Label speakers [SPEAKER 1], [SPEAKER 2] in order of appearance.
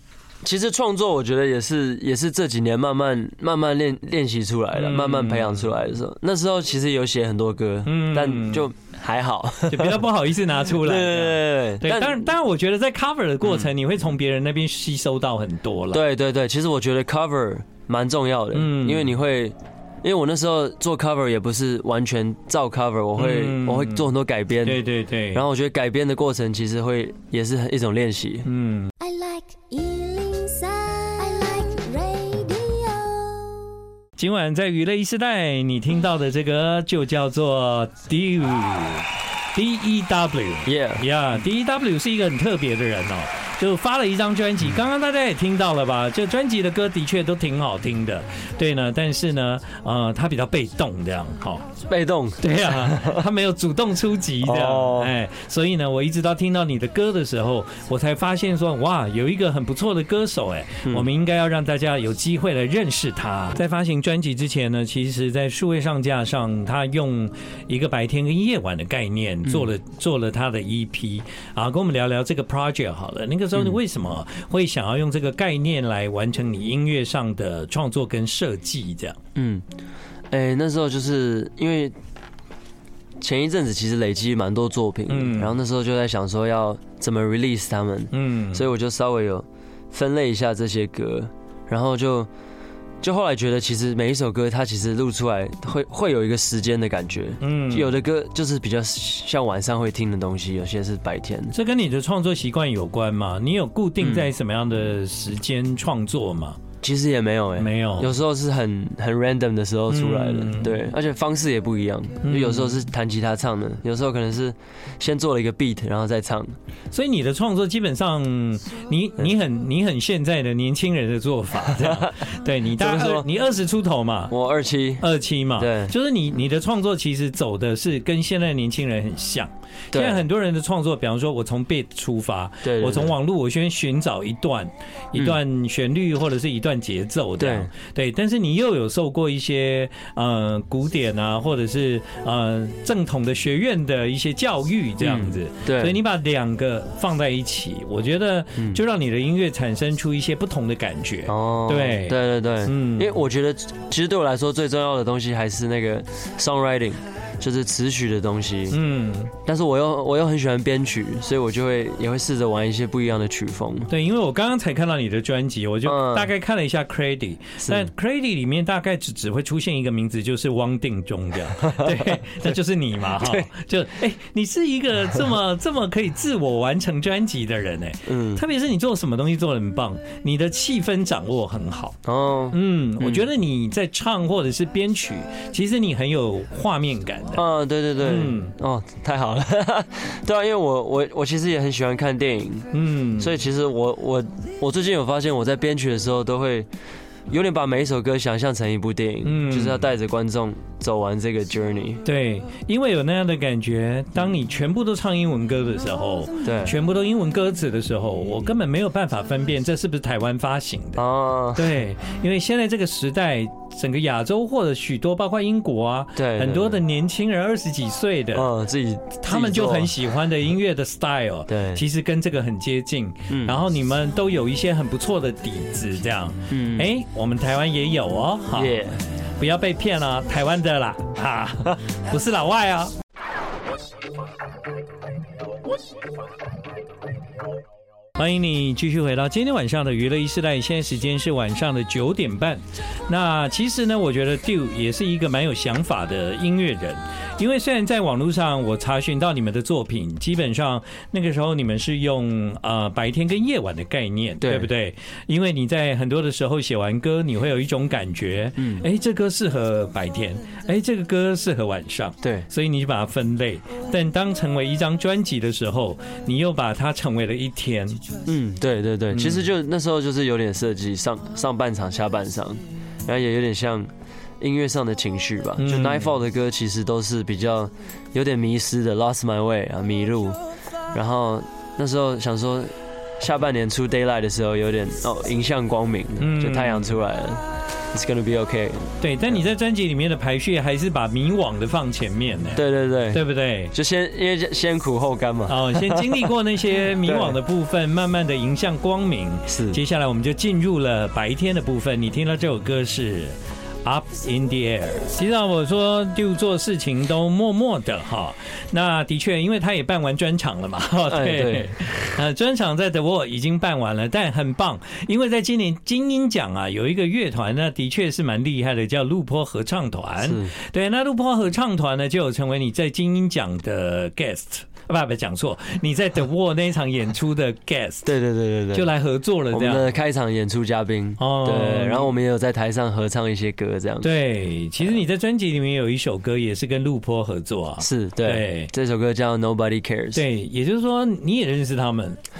[SPEAKER 1] 其实创作我觉得也是也是这几年慢慢慢慢练练习出来的，
[SPEAKER 2] 嗯
[SPEAKER 1] 慢慢培养出来的时候，那时候其实有写很多歌，
[SPEAKER 2] 嗯
[SPEAKER 1] 但就还好。
[SPEAKER 2] 就比较不好意思拿出
[SPEAKER 1] 对
[SPEAKER 2] 来。啊
[SPEAKER 1] 对对
[SPEAKER 2] 对，
[SPEAKER 1] 但嗯
[SPEAKER 2] 当然，当然，我觉得在 cover 的过程，你会从别人那边吸收到很多了。
[SPEAKER 1] 对对对，其实我觉得 cover 蛮重要的，
[SPEAKER 2] 嗯
[SPEAKER 1] 因为你会，因为我那时候做 cover 也不是完全照 cover，我会、
[SPEAKER 2] 嗯
[SPEAKER 1] 我会做很多改编，
[SPEAKER 2] 对对对，
[SPEAKER 1] 然
[SPEAKER 2] 后
[SPEAKER 1] 后我觉得改编的过程其实会也是一种练习，
[SPEAKER 2] 嗯。
[SPEAKER 3] I like Ealing Sound. I like radio.
[SPEAKER 2] 今晚在娱乐一时代，你听到的这个就叫做 Dew D E W。
[SPEAKER 1] ，Yeah，
[SPEAKER 2] 呀、d E W 是一个很特别的人哦，就发了一张专辑。刚刚大家也听到了吧？就专辑的歌的确都挺好听的，对呢。但是呢，呃，他比较被动这样，好、
[SPEAKER 1] 被动
[SPEAKER 2] 对呀、他没有主动出击这样，
[SPEAKER 1] 哦
[SPEAKER 2] 哎，所以呢，我一直到听到你的歌的时候，我才发现说，哇，有一个很不错的歌手，哎，我们应该要让大家有机会来认识他。在发行专辑之前呢，其实，在数位上架上，他用一个白天跟夜晚的概念做了、做了他的 EP 啊，跟我们聊聊这个 project 好了。那个时候你为什么会想要用这个概念来完成你音乐上的创作跟设计？这样，
[SPEAKER 1] 嗯，哎、那时候就是因为前一阵子其实累积蛮多作品，
[SPEAKER 2] 嗯
[SPEAKER 1] 嗯，然后那时候就在想说要怎么 release 他们，
[SPEAKER 2] 嗯，
[SPEAKER 1] 所以我就稍微有分类一下这些歌，然后就就后来觉得其实每一首歌它其实录出来会会有一个时间的感觉，
[SPEAKER 2] 嗯
[SPEAKER 1] 有的歌就是比较像晚上会听的东西，有些是白天的。
[SPEAKER 2] 这跟你的创作习惯有关吗？你有固定在什么样的时间创作吗？
[SPEAKER 1] 其实也没有哎、
[SPEAKER 2] 没有
[SPEAKER 1] 有时候是很很 random 的时候出来的，
[SPEAKER 2] 嗯
[SPEAKER 1] 对，而且方式也不一样，
[SPEAKER 2] 嗯
[SPEAKER 1] 就有时候是弹吉他唱的，有时候可能是先做了一个 beat 然后再唱，
[SPEAKER 2] 所以你的创作基本上，你你很你很现在的年轻人的做法，这 样对你大概
[SPEAKER 1] 怎么
[SPEAKER 2] 二
[SPEAKER 1] 说
[SPEAKER 2] 你二十出头嘛，
[SPEAKER 1] 我二期，
[SPEAKER 2] 二七嘛，
[SPEAKER 1] 对
[SPEAKER 2] 就是你你的创作其实走的是跟现在的年轻人很像。现
[SPEAKER 1] 对
[SPEAKER 2] 在很多人的创作，比方说我从 beat 出发，
[SPEAKER 1] 对对对嗯
[SPEAKER 2] 我从网络我先寻找一段一段旋律或者是一段节奏这样，对。但是你又有受过一些呃古典啊，或者是呃正统的学院的一些教育这样子，
[SPEAKER 1] 嗯对嗯
[SPEAKER 2] 所以你把两个放在一起，我觉得就让你的音乐产生出一些不同的感觉。
[SPEAKER 1] 哦，
[SPEAKER 2] 对
[SPEAKER 1] 对对对，
[SPEAKER 2] 嗯
[SPEAKER 1] 因为我觉得其实对我来说最重要的东西还是那个 songwriting，就是词曲的东西，
[SPEAKER 2] 嗯，
[SPEAKER 1] 但是我又我又很喜欢编曲，所以我就会也会试着玩一些不一样的曲风，
[SPEAKER 2] 对，因为我刚刚才看到你的专辑，我就
[SPEAKER 1] 嗯
[SPEAKER 2] 大概看了一下 credit，、
[SPEAKER 1] 是
[SPEAKER 2] 但 Crazy 里面大概只只会出现一个名字，就是汪定中 这样，对，那就是你嘛哈。就哎、你是一个这 么这么可以自我完成专辑的人哎、
[SPEAKER 1] 嗯，
[SPEAKER 2] 特别是你做什么东西做的很棒，你的气氛掌握很好。
[SPEAKER 1] 哦，
[SPEAKER 2] 嗯，我觉得你在唱或者是编曲，其实你很有画面感的。
[SPEAKER 1] 啊，对对对，
[SPEAKER 2] 嗯
[SPEAKER 1] 哦，太好了， 对啊，因为我我我其实也很喜欢看电影，
[SPEAKER 2] 嗯，
[SPEAKER 1] 所以其实我我我最近有发现，我在编曲的时候都会有点把每一首歌想象成一部电影，
[SPEAKER 2] 嗯
[SPEAKER 1] 就是要带着观众走完这个 journey，
[SPEAKER 2] 对，因为有那样的感觉，当你全部都唱英文歌的时候，
[SPEAKER 1] 对，
[SPEAKER 2] 全部都英文歌词的时候，我根本没有办法分辨这是不是台湾发行的。
[SPEAKER 1] 啊，
[SPEAKER 2] 对，因为现在这个时代，整个亚洲或者许多，包括英国啊，
[SPEAKER 1] 对对
[SPEAKER 2] 很多的年轻人二十几岁的，
[SPEAKER 1] 嗯，自己
[SPEAKER 2] 他们就很
[SPEAKER 1] 喜，
[SPEAKER 2] 喜欢的音乐的 style，
[SPEAKER 1] 对
[SPEAKER 2] 其实跟这个很接近。
[SPEAKER 1] 嗯
[SPEAKER 2] 然后你们都有一些很不错的底子，这样。
[SPEAKER 1] 嗯，
[SPEAKER 2] 哎，我们台湾也有哦，哈，
[SPEAKER 1] 耶，
[SPEAKER 2] 不要被骗了，台湾的啦，哈，不是老外啊。欢迎你继续回到今天晚上的娱乐一时代，现在时间是晚上的九点半。那其实呢，我觉得 Dew 也是一个蛮有想法的音乐人，因为虽然在网络上我查询到你们的作品，基本上那个时候你们是用呃白天跟夜晚的概念，
[SPEAKER 1] 对
[SPEAKER 2] 对不对？因为你在很多的时候写完歌，你会有一种感觉，嗯，哎，这歌适合白天，哎，这个歌适合晚上，
[SPEAKER 1] 对，
[SPEAKER 2] 所以你就把它分类。但当成为一张专辑的时候，你又把它成为了一天。
[SPEAKER 1] 嗯，对对对，其实就那时候就是有点设计上上半场、下半场，然后也有点像音乐上的情绪吧。就
[SPEAKER 2] 嗯
[SPEAKER 1] Nightfall 的歌其实都是比较有点迷失的，Lost My Way 啊，迷路。然后那时候想说，下半年出 Daylight 的时候有点哦，迎向光明，
[SPEAKER 2] 嗯
[SPEAKER 1] 就太阳出来了。It's gonna be okay。
[SPEAKER 2] 对，但你在专辑里面的排序还是把迷惘的放前面呢，
[SPEAKER 1] 对对对，
[SPEAKER 2] 对不对？
[SPEAKER 1] 就先因为先苦后甘嘛。
[SPEAKER 2] 哦，先经历过那些迷惘的部分，慢慢的迎向光明。
[SPEAKER 1] 是
[SPEAKER 2] 接下来我们就进入了白天的部分。你听到这首歌是《Up in the Air》。其实啊我说就做事情都默默的哈，那的确，因为他也办完专场了嘛， 哈
[SPEAKER 1] 哎
[SPEAKER 2] 对
[SPEAKER 1] 对，
[SPEAKER 2] 呃，专场在德国已经办完了，但很棒，因为在今年金鹰奖啊，有一个乐团呢，的确是蛮厉害的，叫路坡合唱团
[SPEAKER 1] 是。
[SPEAKER 2] 对，那路坡合唱团呢，就有成为你在金鹰奖的 guest。啊不不讲错，你在 The Wall 那一场演出的 guest
[SPEAKER 1] 对对对对对，
[SPEAKER 2] 就来合作了
[SPEAKER 1] 我
[SPEAKER 2] 这
[SPEAKER 1] 们的
[SPEAKER 2] 样。
[SPEAKER 1] 开场演出嘉宾，
[SPEAKER 2] 哦
[SPEAKER 1] 对，然后我们也有在台上合唱一些歌，这样，，
[SPEAKER 2] 对，其实你在专辑里面有一首歌也是跟陆坡合作啊。
[SPEAKER 1] 是，
[SPEAKER 2] 对
[SPEAKER 1] 对，这首歌叫 Nobody Cares，，
[SPEAKER 2] 对，也就是说你也认识他们，